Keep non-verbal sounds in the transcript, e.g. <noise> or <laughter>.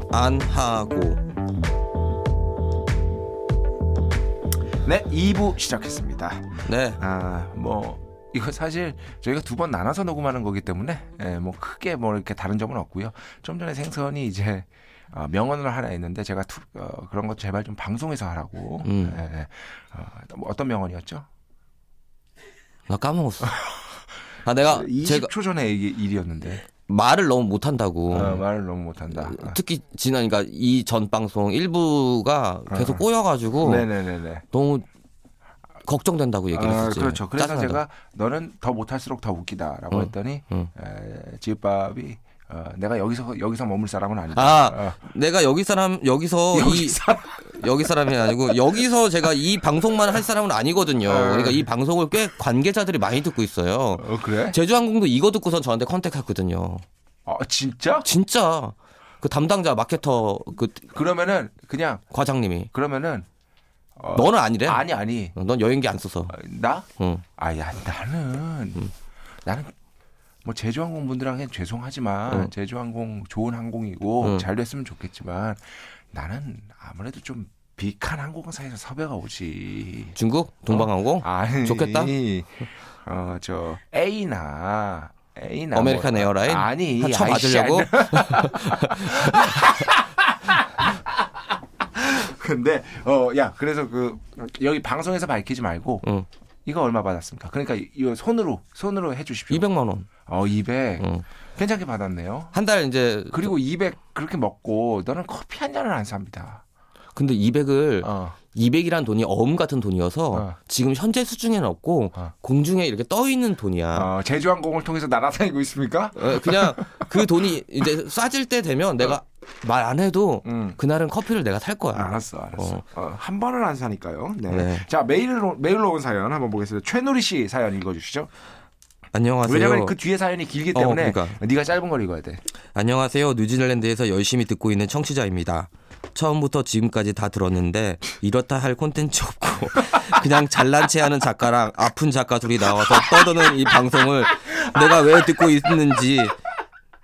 안 하고 네 2부 시작했습니다. 네 아 뭐 이거 사실 저희가 두 번 나눠서 녹음하는 거기 때문에 예, 뭐 크게 뭐 이렇게 다른 점은 없고요. 좀 전에 생선이 이제 아, 명언을 하나 했는데 제가 투, 어, 그런 것 제발 좀 방송에서 하라고. 음. 예, 예. 어, 뭐 어떤 명언이었죠? 나 까먹었어. 아 <laughs> 내가 20초 제가 전에 얘기 일이었는데 말을 너무 못한다고. 아, 말을 너무 못한다. 아. 특히 지난 그러니까 이 전 방송 일부가 계속 꼬여가지고 아. 네네네네. 너무 걱정된다고 얘기를 아, 했었지. 그렇죠. 그래서 짜증나다. 어, 제가 너는 더 못할수록 더 웃기다라고 했더니 응. 에, 지읍밥이 어, 내가 여기서 여기서 머물 사람은 아니다. 아 내가 여기 사람 여기서 <laughs> 여기 이 사람. 여기 사람이 아니고 여기서 제가 이 방송만 할 사람은 아니거든요. 그러니까 이 방송을 꽤 관계자들이 많이 듣고 <laughs> 있어요. 어, 그래? 제주항공도 이거 듣고선 저한테 컨택했거든요. 아 진짜? 진짜 그 담당자 마케터 그 그러면은 그냥 과장님이 그러면은 어, 너는 아니래. 아니 아니 넌 여행기 안 써서. 어, 나? 응. 아야 나는 음. 나는 뭐 제주항공 분들한테 죄송하지만 응. 제주항공 좋은 항공이고 응. 잘 됐으면 좋겠지만 나는 아무래도 좀 비칸 항공사에서 섭외가 오지. 중국 어. 동방항공 아니 좋겠다? 어저 A나 A나 아메리칸 뭐- 에어라인 아니 한쳐 아이씨, 맞으려고 <laughs> 아니. 근데 어 야 그래서 그 여기 방송에서 밝히지 말고 응. 이거 얼마 받았습니까? 그러니까 이거 손으로 손으로 해주십시오. 200만 원. 어 200. 응. 괜찮게 받았네요. 한 달 이제 그리고 200 그렇게 먹고 너는 커피 한 잔을 안 삽니다. 근데 200을 어. 200이란 돈이 어음 같은 돈이어서 어. 지금 현재 수준에는 없고 어. 공중에 이렇게 떠 있는 돈이야. 어, 제주항공을 통해서 날아다니고 있습니까? 어, 그냥 그 돈이 이제 싸질 때 되면 내가 말 안 해도 어. 음. 그날은 커피를 내가 살 거야. 아, 알았어, 알았어. 어, 한 번을 안 사니까요. 네. 네. 자 메일로 메일로 온 사연 한번 보겠습니다. 최누리 씨 사연 읽어주시죠. 안녕하세요. 왜냐하면 그 뒤에 사연이 길기 어, 때문에 그러니까. 네가 짧은 걸 읽어야 돼. 안녕하세요. 뉴질랜드에서 열심히 듣고 있는 청취자입니다. 처음부터 지금까지 다 들었는데 이렇다 할 콘텐츠 없고 <laughs> 그냥 잘난 체하는 작가랑 아픈 작가 둘이 나와서 떠드는 이 방송을 내가 왜 듣고 있는지